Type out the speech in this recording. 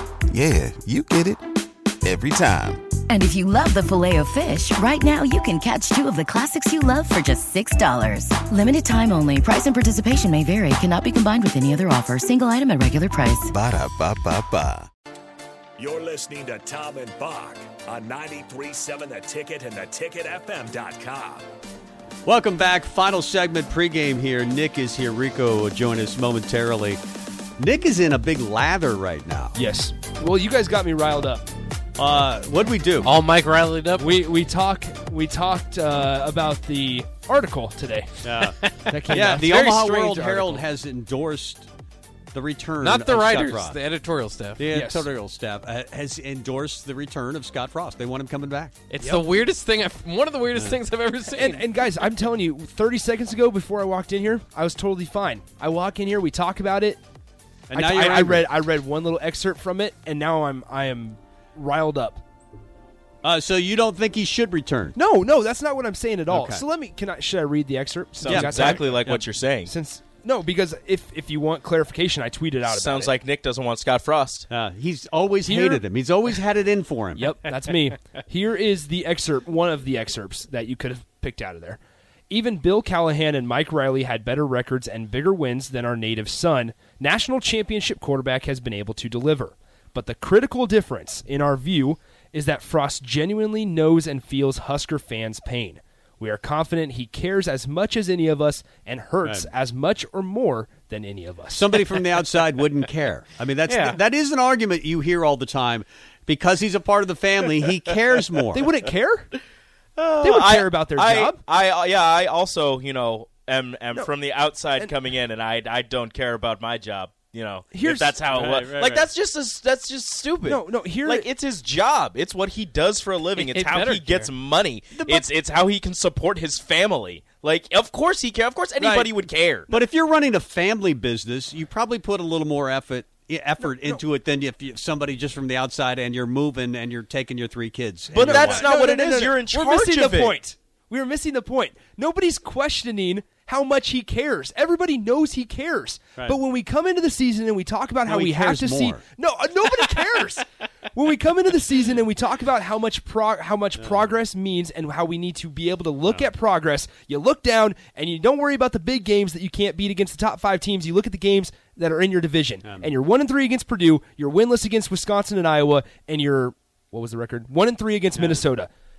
Yeah, you get it. Every time. And if you love the filet of fish, right now you can catch two of the classics you love for just $6. Limited time only. Price and participation may vary. Cannot be combined with any other offer. Single item at regular price. Ba-da-ba-ba-ba. You're listening to Tom and Bach on 93.7 The Ticket and theticketfm.com. Welcome back. Final segment pregame here. Nick is here. Rico will join us momentarily. Nick is in a big lather right now. Yes. Well, you guys got me riled up. Uh, what'd we do? All Mike rallied up. We we talk we talked uh, about the article today. Yeah. That came yeah, out. the Very Omaha strange World Herald article. has endorsed the return Not the of writers, Scott Frost. the editorial staff. The Yes. editorial staff uh, has endorsed the return of Scott Frost. They want him coming back. It's the weirdest thing. I've, one of the weirdest things I've ever seen. And, and guys, I'm telling you, 30 seconds ago, before I walked in here, I was totally fine. I walk in here, we talk about it. And I, now you're I, I angry. read I read one little excerpt from it, and now I'm I am riled up. Uh, so you don't think he should return? No, no, that's not what I'm saying at all. Okay. So let me can I should I read the excerpt? Since Sounds you got time? exactly like what you're saying. Since no, because if if you want clarification, I tweeted out. about Sounds it. like Nick doesn't want Scott Frost. Uh, he's always Here- hated him. He's always had it in for him. Yep, that's me. Here is the excerpt, one of the excerpts that you could have picked out of there. Even Bill Callahan and Mike Riley had better records and bigger wins than our native son, national championship quarterback has been able to deliver. But the critical difference, in our view, is that Frost genuinely knows and feels Husker fans' pain. We are confident he cares as much as any of us and hurts as much or more than any of us. Somebody from the outside wouldn't care. I mean, that's Yeah. that is an argument you hear all the time. Because he's a part of the family, he cares more. they wouldn't care? they would care about their Oh, I, job. I, I- yeah, I also, you know, am am from the outside coming in, and I I don't care about my job. You know, Here's- if that's how it Right, was. right, like right. that's just a, that's just stupid. No, no, here- like it's his job. It's what he does for a living. It's It how better he gets care. money. It's it's how he can support his family. Like of course he care. Of course anybody would care. But if you're running a family business, you probably put a little more effort effort into it than if you, somebody just from the outside and you're moving and you're taking your three kids. and But your that's wife. not what it is. no, no. You're in charge We're missing of the it. point. We're missing the point. Nobody's questioning how much he cares. Everybody knows he cares. But when we come into the season and we talk about how he we have cares to see more. no, uh, nobody cares. when we come into the season and we talk about how much prog- how much progress means and how we need to be able to look at progress, you look down and you don't worry about the big games that you can't beat against the top 5 teams. You look at the games that are in your division. and you're 1 and 3 against Purdue, you're winless against Wisconsin and Iowa, and you're what was the record? 1 and 3 against Minnesota.